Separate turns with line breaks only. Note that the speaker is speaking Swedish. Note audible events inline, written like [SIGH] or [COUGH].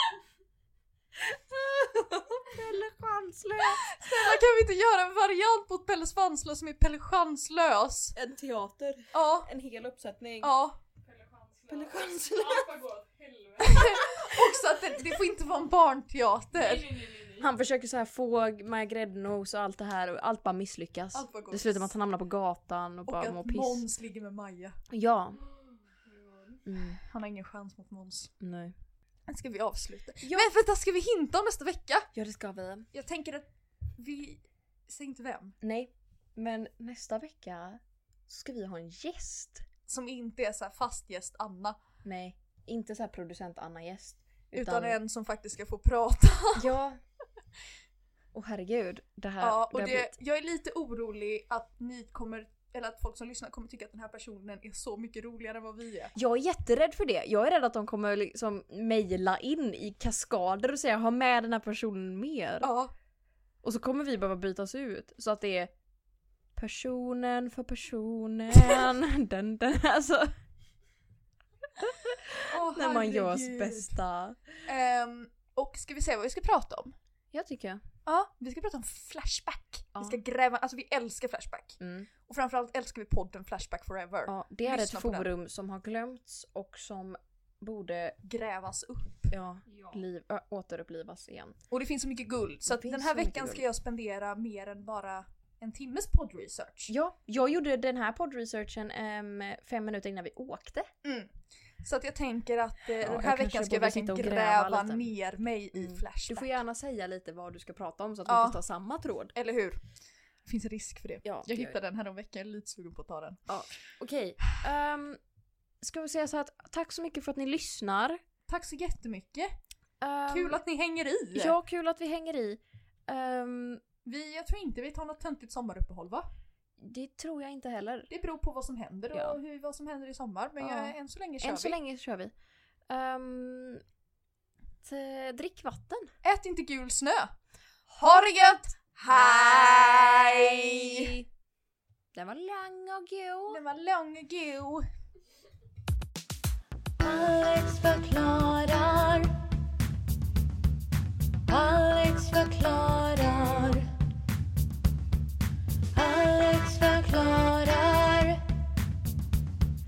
Pelle Chanslös.
Snälla kan vi inte göra en variant mot Pelle Svanslös som är Pelle Chanslös?
En teater.
Ja,
En hel uppsättning.
ja.
Pelle Chanslös.
Allt går åt helvete.
[LAUGHS] Också att det, det får inte vara en barnteater.
Nej, nej, nej, [GASPS] nej.
Han försöker så här få Maja Gräddnos och allt det här och allt bara misslyckas.
Allt bara går
det slutar med att han hamnar på gatan och,
Och
bara mår
att
piss.
Måns ligger med Maja.
Ja. Mm,
Han har ingen chans mot Måns.
nej.
Ska vi avsluta? Men vänta, ska vi hinta om nästa vecka?
Ja det ska vi.
Jag tänker att vi... Säg inte vem.
Nej. Men nästa vecka så ska vi ha en gäst.
Som inte är så här fast gäst Anna.
Nej. Inte så här producent Anna-gäst.
Utan, en som faktiskt ska få prata.
[LAUGHS] Ja. Och herregud. Det här.
Ja, och
det har
det,
blivit-
jag är lite orolig att ni kommer... Eller att folk som lyssnar kommer tycka att den här personen är så mycket roligare än vad vi är.
Jag är jätterädd för det. Jag är rädd att de kommer liksom mejla in i kaskader och säga ha med den här personen mer.
Ja,
Och så kommer vi behöva bytas ut så att det är personen för personen. [LAUGHS] den, den, alltså
Åh,
när man gör
herregud.
sitt bästa.
Ehm, och ska vi säga vad vi ska prata om?
Jag tycker.
Ja, vi ska prata om Flashback.
Ja.
Vi ska gräva, alltså vi älskar Flashback.
Mm.
Och framförallt älskar vi podden Flashback Forever.
Ja, det är
Lyssna
ett
på den.
forum som har glömts och som borde
Grävas upp.
ja,
Ja.
liv, ö, återupplivas igen.
Och det finns så mycket guld så
Det
att
finns
den här
så mycket
veckan ska
guld.
jag spendera mer än bara en timmes poddresearch.
Ja, jag gjorde den här poddresearchen ehm, fem minuter innan vi åkte.
Mm. Så att jag tänker att eh,
jag
den här
kanske
veckan ska
borde
jag verkligen
sitta och
gräva,
gräva lite.
ner mig i
Mm.
Flashback.
Du får gärna säga lite vad du ska prata om så att
Ja.
vi inte tar samma tråd.
Eller hur? Det finns risk för det.
Ja,
jag
det gör
hittade den här om veckan, jag är lite sugen på att ta den.
Okej. ehm, ska vi säga så här att tack så mycket för att ni lyssnar.
Tack så jättemycket!
Ehm,
Kul att ni hänger i!
Ja, kul att vi hänger i. Ehm,
Vi, jag tror inte vi tar något töntigt sommaruppehåll va?
det tror jag inte heller.
Det beror på vad som händer och
Ja.
hur, vad som händer i sommar. Men
Ja.
jag, än så länge kör
Än så
vi.
länge kör vi. Ehm, t- drick vatten.
Ät inte gul snö! Ha det gött! Hej!
Den var lång och god.
Den var lång och god.
Alex förklarar.